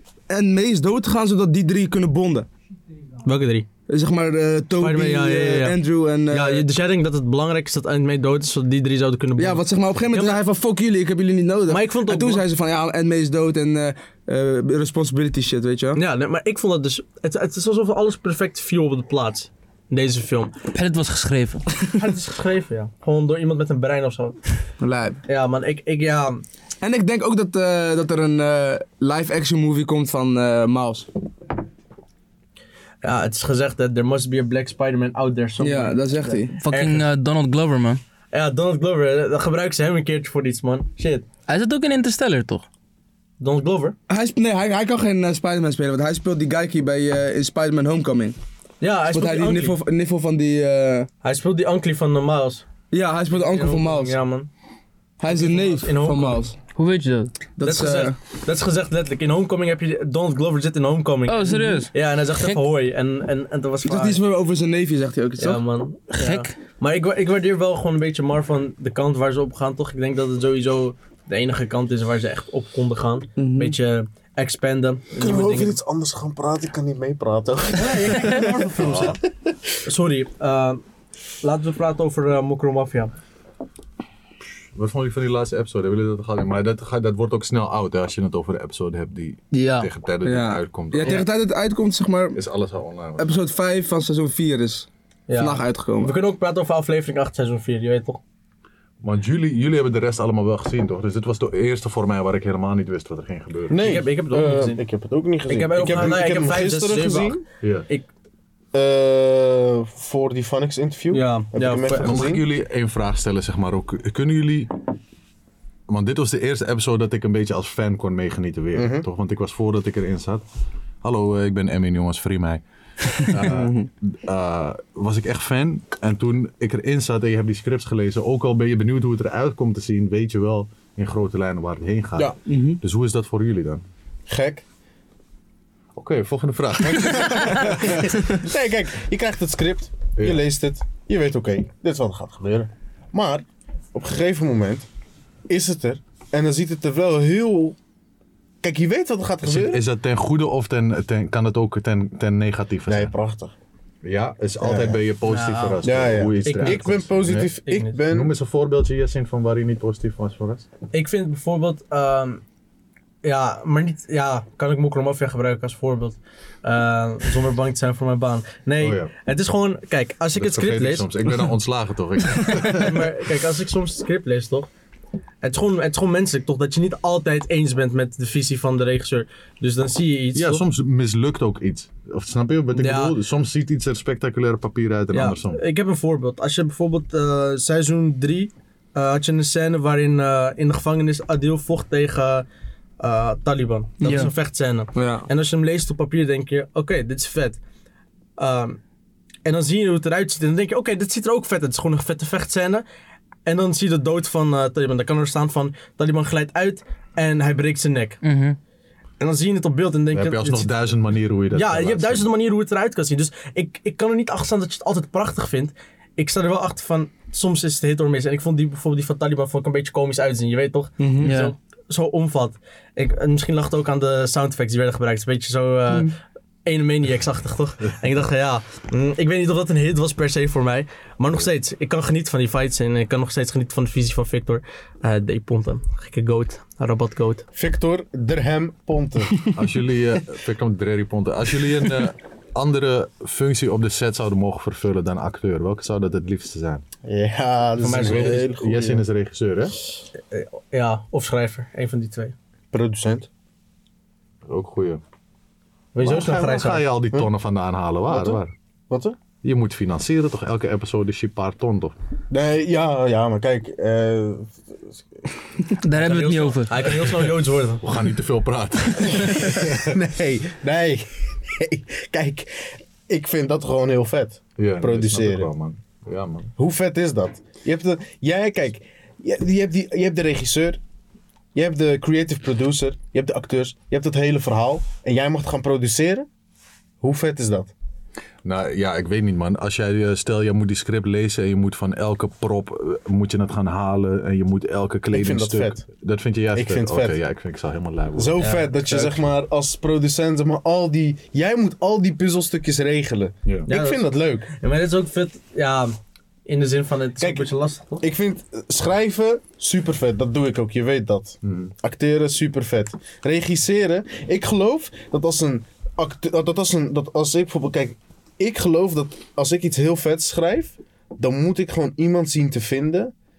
en Mees dood te gaan zodat die drie kunnen bonden. Welke drie? Zeg maar eh, Toby, Spider-Man, ja, ja, ja, ja. eh, Andrew en... eh, ja, je- dus jij denkt dat het belangrijk is dat Aunt May dood is, zodat die drie zouden kunnen ja, bonderen. want zeg maar op een gegeven moment zei hij van fuck jullie, ik heb jullie niet nodig. Maar ik vond het en ook toen zei ze van ja, en May is dood en eh, eh, responsibility shit, weet je wel. Ja, nee, maar ik vond dat dus... Het, het is alsof alles perfect viel op de plaats. In deze film. En het was geschreven. het is geschreven, ja. Gewoon door iemand met een brein of zo. Lijp. Ja, man, ik... ik ja, En ik denk ook dat, eh, dat er een eh, live action movie komt van eh, Miles. ja, het is gezegd dat there must be a black Spider-Man out there somewhere. Ja, dat zegt hij. Fucking eh, Donald Glover, man. Ja, Donald Glover, eh, dan gebruiken ze hem een keertje voor iets, man. Shit. Hij zat ook in Interstellar, toch? Donald Glover? hij. sp- Nee, hij, hij kan geen eh, Spider-Man spelen, want hij speelt die Geikie bij eh, in Spider-Man Homecoming. Ja, hij Want speelt hij die die Uncle. niffel, niffel van die... eh, Hij speelt die Uncle van uh, Miles. ja, hij speelt de onkel van Miles. Ja, man. Hij is de neef in van Homecoming. Miles. Hoe weet je dat? Dat is, dat, is eh, gezegd, dat is gezegd letterlijk. In Homecoming heb je... Donald Glover zit in Homecoming. Oh, serieus? Ja, en hij zegt Gek. even hoi. En, en, en dat was Ik dacht iets meer over zijn neefje, zegt hij ook iets, Ja, toch? man. Ja. Gek. Maar ik, wa- ik waardeer wel gewoon een beetje Mar van de kant waar ze op gaan, toch? Ik denk dat het sowieso de enige kant is waar ze echt op konden gaan. Een beetje eh, expanden. Kunnen we nieuwe over dingen. iets anders gaan praten? Ik kan niet meepraten. Sorry. eh, laten we praten over eh Mokro Mafia. Wat vond je van die laatste episode? Hebben jullie dat gehad? Maar dat, gaat- dat wordt ook snel oud hè, als je het over de episode hebt die Ja. tegen tijd dat die Ja. uitkomt. Ja, tegen de tijd dat het uitkomt, zeg maar, Is alles al online. episode 5 van seizoen 4 is Ja. vandaag We uitgekomen. kunnen ook praten over aflevering 8, seizoen 4. Je weet toch? Want jullie, jullie hebben de rest allemaal wel gezien, toch? Dus dit was de eerste voor mij waar ik helemaal niet wist wat er ging gebeuren. Nee, Ik heb- ik heb het ook niet eh, gezien. Ik heb het ook niet gezien. heb ook gedaan, nee, ik heb vijf, zes, zeven, Ja. eh, voor die Phonics interview. Ja, heb ja, ik voor- hem even Maar mag ik gezien. jullie één vraag stellen, zeg maar ook? Kunnen jullie... Want dit was de eerste episode dat ik een beetje als fan kon meegenieten weer, toch? Want ik was voordat ik erin zat. Hallo, eh, ik ben Emin, jongens, free mij. Eh, eh, was ik echt fan. En toen ik erin zat en je hebt die scripts gelezen, ook al ben je benieuwd hoe het eruit komt te zien, weet je wel in grote lijnen waar het heen gaat. Ja. Dus hoe is dat voor jullie dan? Gek. Oké, volgende vraag. Nee, kijk, je krijgt het script, Ja. je leest het, je weet oké, dit is wat er gaat gebeuren. Maar op een gegeven moment is het er en dan ziet het er wel heel. Kijk, je weet wat er gaat Is, het- gebeuren. is dat ten goede of ten, ten, kan het ook ten, ten negatieve Nee, zijn? prachtig. Ja, is altijd ben je positief Nou, verrast. ja, ja. Hoe iets Ik- eruit Ik ben komt. positief, Nee, ik ik niet. Nee. Noem ben. eens een voorbeeldje, Jessin, van waar je niet positief was verrast. Ik vind bijvoorbeeld. ehm, ja, maar niet. Ja, kan ik Mokro Mafia gebruiken als voorbeeld? Eh, zonder bang te zijn voor mijn baan. Nee, Oh ja. het is gewoon. Kijk, als ik Dat het script vergeet lees. soms. Ik ben al ontslagen toch? Ik, Nee, maar kijk, als ik soms het script lees, toch? Het is, gewoon, het is gewoon menselijk, toch? Dat je niet altijd eens bent met de visie van de regisseur. Dus dan zie je iets. ja, toch? soms mislukt ook iets. Of snap je wat ik Ja. bedoel? Dus Soms ziet iets er spectaculaire papier uit en andersom. Ik heb een voorbeeld. Als je bijvoorbeeld eh, seizoen 3 had je een scène waarin eh, in de gevangenis Adil vocht tegen eh, Taliban. Dat Ja. is een vechtscène. Ja. En als je hem leest op papier, denk je: oké, dit is vet. Ehm, en dan zie je hoe het eruit ziet. En dan denk je: oké, dit ziet er ook vet uit. Het is gewoon een vette vechtscène. En dan zie je de dood van eh, Taliban. Dan kan er staan van Taliban glijdt uit en hij breekt zijn nek. Mhm. En dan zie je het op beeld en denk Dan heb je dit alsnog ziet- duizend manieren hoe je dat Ja, kan je laten hebt zien. duizenden manieren hoe het eruit kan zien. Dus ik, ik kan er niet achter staan dat je het altijd prachtig vindt. Ik sta er wel achter van, soms is het hit or miss. En ik vond die bijvoorbeeld die van Taliban vond ik een beetje komisch uitzien. Je weet toch? Mhm. Ja. Zo, zo omvat. Ik, en misschien lag het ook aan de sound effects die werden gebruikt. Het is Een beetje zo eh Hmm. ene maniacs-achtig, toch? en ik dacht, van, ja, mm, ik weet niet of dat een hit was per se voor mij. Maar nog steeds, ik kan genieten van die fights. En ik kan nog steeds genieten van de visie van Victor. eh de Ponte, gekke goat, robot goat. Victor Derhem Ponte. Als jullie, eh Vikram Dreri Ponte, als jullie een eh, andere functie op de set zouden mogen vervullen dan acteur, welke zou dat het liefste zijn? ja, dat Voor mij is is een het hele goede Jessin is regisseur, hè? Ja, of schrijver, een van die twee. producent. Ook goeie. Weet je zo Waar snel ga, grijs waar ga haar? je al die tonnen vandaan halen? Wat Waar, dan? waar? Wat er? Je moet financieren toch? Elke episode is je paar ton toch? Nee, ja, ja, maar kijk. eh, Daar hebben we het niet over. Hij kan heel snel Joods worden. We gaan niet te veel praten. nee, nee, nee. Kijk, ik vind dat gewoon heel vet. Ja, dat Produceren. snap ik wel, man. Ja, man. Hoe vet is dat? Je hebt de, jij, kijk, je, je, hebt die, je hebt de regisseur, je hebt de creative producer, je hebt de acteurs, je hebt het hele verhaal. En jij mag het gaan produceren? Hoe vet is dat? Nou ja, ik weet niet man. Als jij, eh, stel jij moet die script lezen en je moet van elke prop, eh, moet je het gaan halen en je moet elke kledingstuk. vet. Dat vind je juist Ik vet? vind het Oké, vet. ja, ik vind ik zal helemaal lui worden. Zo vet dat je zeg maar als producent zeg maar al die... Jij moet al die puzzelstukjes regelen. Ja. Ja, ik dat vind dat leuk. Ja, maar dit is ook vet, ja, in de zin van het is Kijk, een beetje lastig, toch? Ik vind eh, schrijven super vet. Dat doe ik ook, je weet dat. Acteren super vet. Regisseren. Ik geloof dat als een acteur. Dat als, een, dat als ik bijvoorbeeld. Kijk, ik geloof dat als ik iets heel vets schrijf. dan moet ik gewoon iemand zien te vinden.